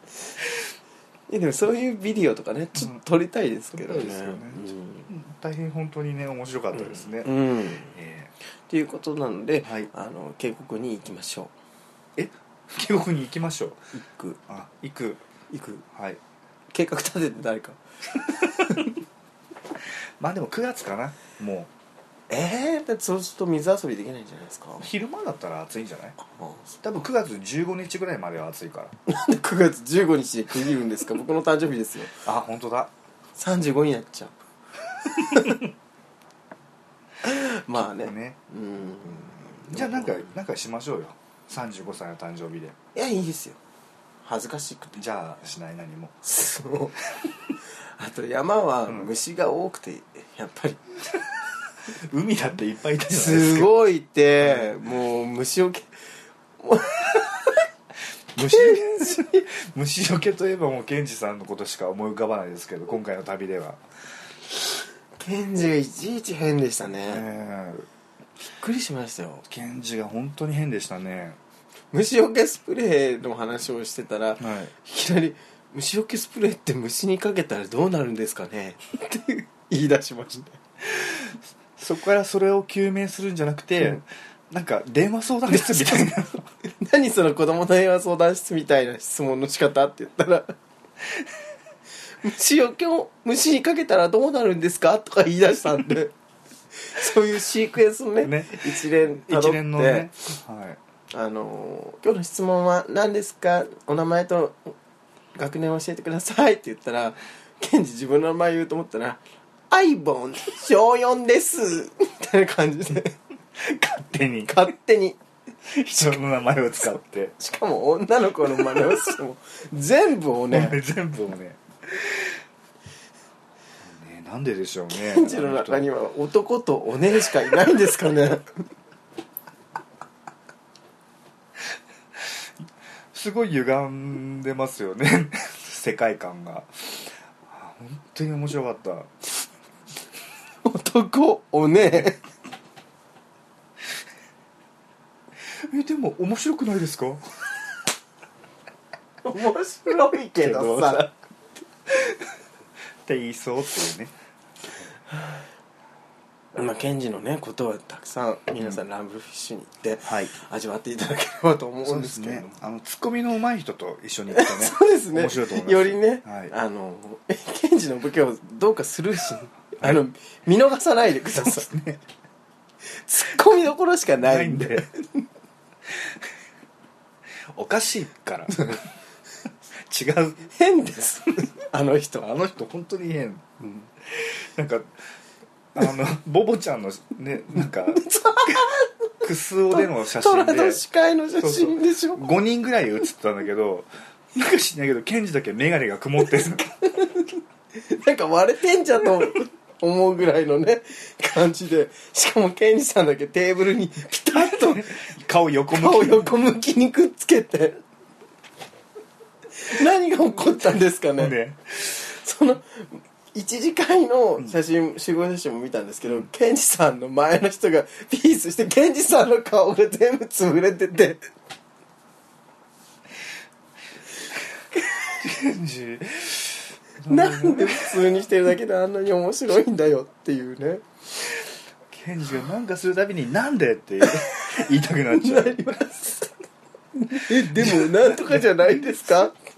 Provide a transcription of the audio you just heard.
やでもそういうビデオとかねちょっと撮りたいですけどね,、撮りたいですよね大変本当にね面白かったですね、うん、うんっえていうことなので、はいあの渓谷に行きましょーえ渓谷に行きましょうう行くあ行く行くはい計画立てて誰かまあでも9月かなもええー、だってそうすると水遊びできないんじゃないですかう昼間だったら暑いんじゃないああ多分9月15日ぐらいまでは暑いからなんで9月15日で区切るんですか僕の誕生日ですよあ本当だ35になっち ゃうまあねねうんじゃあなんかいなんかしましょうよ35歳の誕生日でやいいですよ恥ずかしくてじゃあしない何もそうあと山は虫が多くてやっぱり海だっていっぱいいたじゃないですすかごいってもう虫をけ虫 虫よけといえばもうケンジさんのことしか思い浮かばないですけど今回の旅では、ケンジがいちいち変でしたね、えーびっくりしましたよケンジが本当に変でしたね虫よけスプレーの話をしてたらはいいきなり「虫よけスプレーって虫にかけたらどうなるんですかね?」って言い出しましたそこからそれを究明するんじゃなくて、うんなんか電話相談室みたいな何その子供の電話相談室みたいな質問の仕方って言ったら虫よけを虫にかけたらどうなるんですかとか言い出したんでそういうシークエンスをねね一連たどっ一て連のね、はい、あのー今日の質問は何ですかお名前と学年を教えてください」って言ったらケンジ自分の名前言うと思ったら「アイボン小4です」みたいな感じで勝手に勝手に人の名前を使って、しかも女の子の真似をしても全部をね全部をねねなんででしょうねケンジの中には男とお姉しかいないんですかねすごい歪んでますよね 世界観があ本当に面白かった男をねえでも面白くないですか面白いけどさって言いそうっていうねまあケンジのねことはたくさん皆さんランブルフィッシュに行ってはい味わっていただければと思そううんでですすけれねどもあのツッコミの上手い人と一緒に行くとね そうですね面白いと思いますよりね、はいあのケンジの武器をどうかスルーしあの見逃さないでくださいねツッコミどころしかなないいんんでで おかしいから違う変ですあの人あは、の人本当に変うんなんかあのボボちゃんのねなんかくすおでの写真虎での視界の写真でしょ5人ぐらい写ってたんだけどなんか知んないけどケンジだけ眼鏡が曇ってるなんか割れてんじゃんと思うぐらいのね感じでしかもケンジさんだけテーブルにピタッと顔横顔向き横向きにくっつけて 何が起こったんですかねねその一次会の写真、集合写真も見たんですけど、ケンジさんの前の人がピースしてケンジさんの顔が全部潰れててケンジなんで普通にしてるだけであんなに面白いんだよっていうねケンジがなんかするたびに「なんで?」って言いたくなっちゃなうりますえでもなんとかじゃないですか